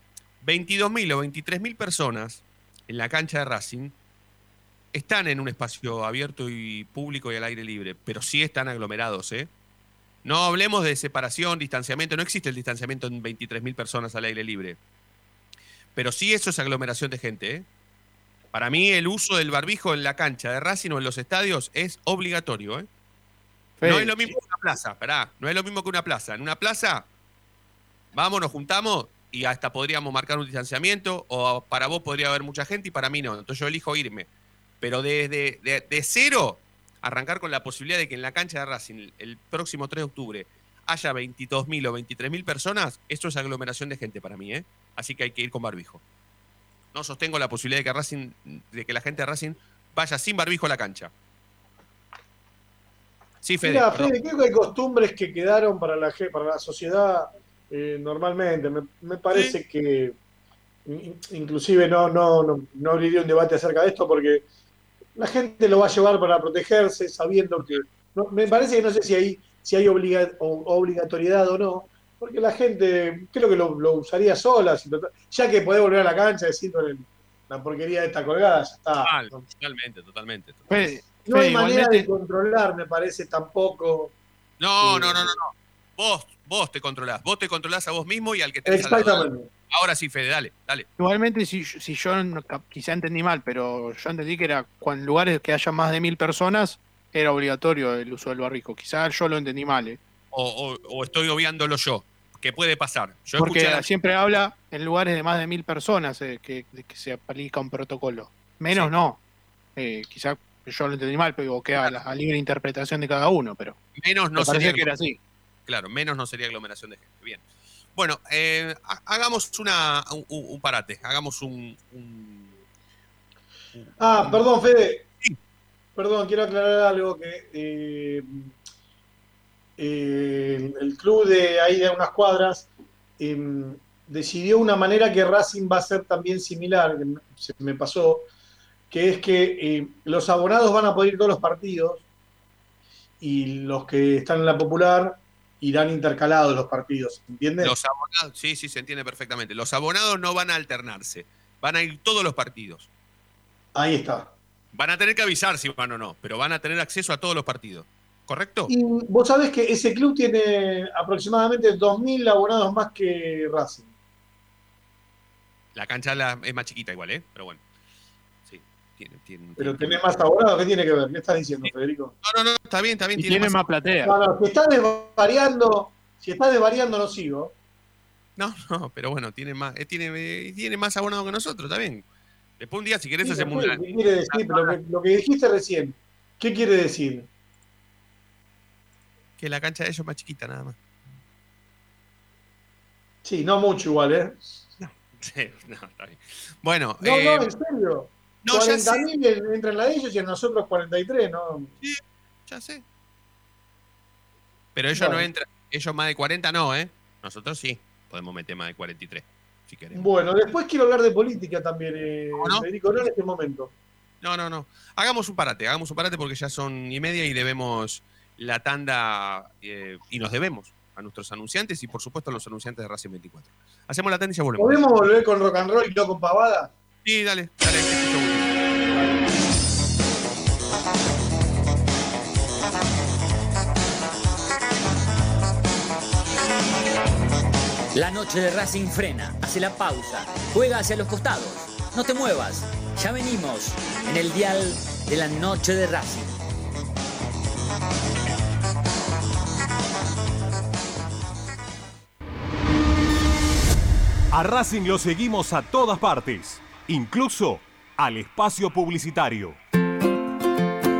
22.000 o 23.000 personas en la cancha de Racing están en un espacio abierto y público y al aire libre, pero sí están aglomerados, ¿eh? No hablemos de separación, distanciamiento, no existe el distanciamiento en 23.000 personas al aire libre. Pero sí eso es aglomeración de gente, ¿eh? Para mí el uso del barbijo en la cancha de Racing o en los estadios es obligatorio. ¿eh? No es lo mismo que una plaza, pará, no es lo mismo que una plaza. En una plaza, vamos, nos juntamos y hasta podríamos marcar un distanciamiento o para vos podría haber mucha gente y para mí no. Entonces yo elijo irme. Pero desde de, de cero, arrancar con la posibilidad de que en la cancha de Racing el próximo 3 de octubre haya 22.000 o 23.000 personas, esto es aglomeración de gente para mí, ¿eh? Así que hay que ir con barbijo. No sostengo la posibilidad de que, Racing, de que la gente de Racing vaya sin barbijo a la cancha. Sí, Fede. Mira. Fede, creo que hay costumbres que quedaron para la, para la sociedad eh, normalmente. Me, me parece que in- inclusive no, no, no, no abriría un debate acerca de esto porque la gente lo va a llevar para protegerse sabiendo que... no, me parece que no sé si hay, si hay obliga- o- obligatoriedad o no, porque la gente creo que lo, lo usaría sola, ya que podés volver a la cancha decir con el- la porquería de esta colgada, ya está. Total, totalmente, totalmente. Fede, No hay manera de controlar, me parece tampoco. No, no, no, no, no. Vos, vos te controlás. Vos te controlás a vos mismo y al que tenés al lado. Ahora sí, Fede, dale, dale. Igualmente, si, si yo no- quizá entendí mal, pero yo entendí que era con lugares que haya más de mil personas, era obligatorio el uso del barrijo. Quizás yo lo entendí mal, ¿eh? O, o- o estoy obviándolo yo. ¿Qué puede pasar? Yo Porque escuché a siempre habla en lugares de más de mil personas eh, que, que se aplica un protocolo. Menos Sí. no. Eh, quizás yo lo entendí mal, pero queda a, la, a libre interpretación de cada uno, pero menos no sería que era así. Claro, menos no sería aglomeración de gente. Bien. Bueno, eh, ha- hagamos una, un, parate, hagamos un, un- Ah, perdón, Fede. Perdón, quiero aclarar algo que eh, eh, el- club de ahí de unas cuadras eh, decidió una manera que Racing va a ser también similar, que se me pasó, que es que eh, los abonados van a poder ir todos los partidos y los que están en la popular irán intercalados los partidos, ¿entiendes? los abonados. Sí, sí, se entiende perfectamente. Los abonados no van a alternarse, van a ir todos los partidos. Ahí está. Van a tener que avisar si van o no, pero van a tener acceso a todos los partidos. ¿Correcto? Y vos sabés que ese club tiene aproximadamente 2.000 abonados más que Racing. La cancha es más chiquita igual, ¿eh? Pero bueno. Tiene, tiene- Pero tiene- más abonados, ¿qué tiene que ver? ¿Qué estás diciendo, Federico? No, no, no, está bien, está bien. Y tiene más platea. No, no, si estás desvariando, si estás desvariando, no sigo. No, no, pero bueno, tiene más, eh, tiene, eh, tiene más abonados que nosotros, está bien. Después un día, si querés, Sí, hacemos ¿qué, una. qué quiere decir? Pero lo, que, lo que dijiste recién, ¿qué quiere decir? Que la cancha de ellos es más chiquita, nada más. Sí, no mucho igual, ¿eh? Sí, no, está bien. Bueno, No, eh, no, en serio. No, ya sé. 40.000 entran la de ellos y en nosotros 43, ¿no? ya sé. Pero ellos Bueno. no entran, ellos más de 40 no, ¿eh? Nosotros sí, podemos meter más de 43, si queremos. Bueno, después quiero hablar de política también, eh, ¿Cómo no? Federico, no en este momento. No, no, no. Hagamos un parate, hagamos un parate porque ya son y media y debemos la tanda eh, y nos debemos a nuestros anunciantes y por supuesto a los anunciantes de Racing 24. Hacemos la tanda y ya volvemos. ¿Podemos volver con rock and roll y no con pavada? Sí, dale, dale. La noche de Racing frena, hace la pausa, juega hacia los costados. No te muevas, ya venimos en el dial de la noche de Racing. A Racing lo seguimos a todas partes, incluso al espacio publicitario.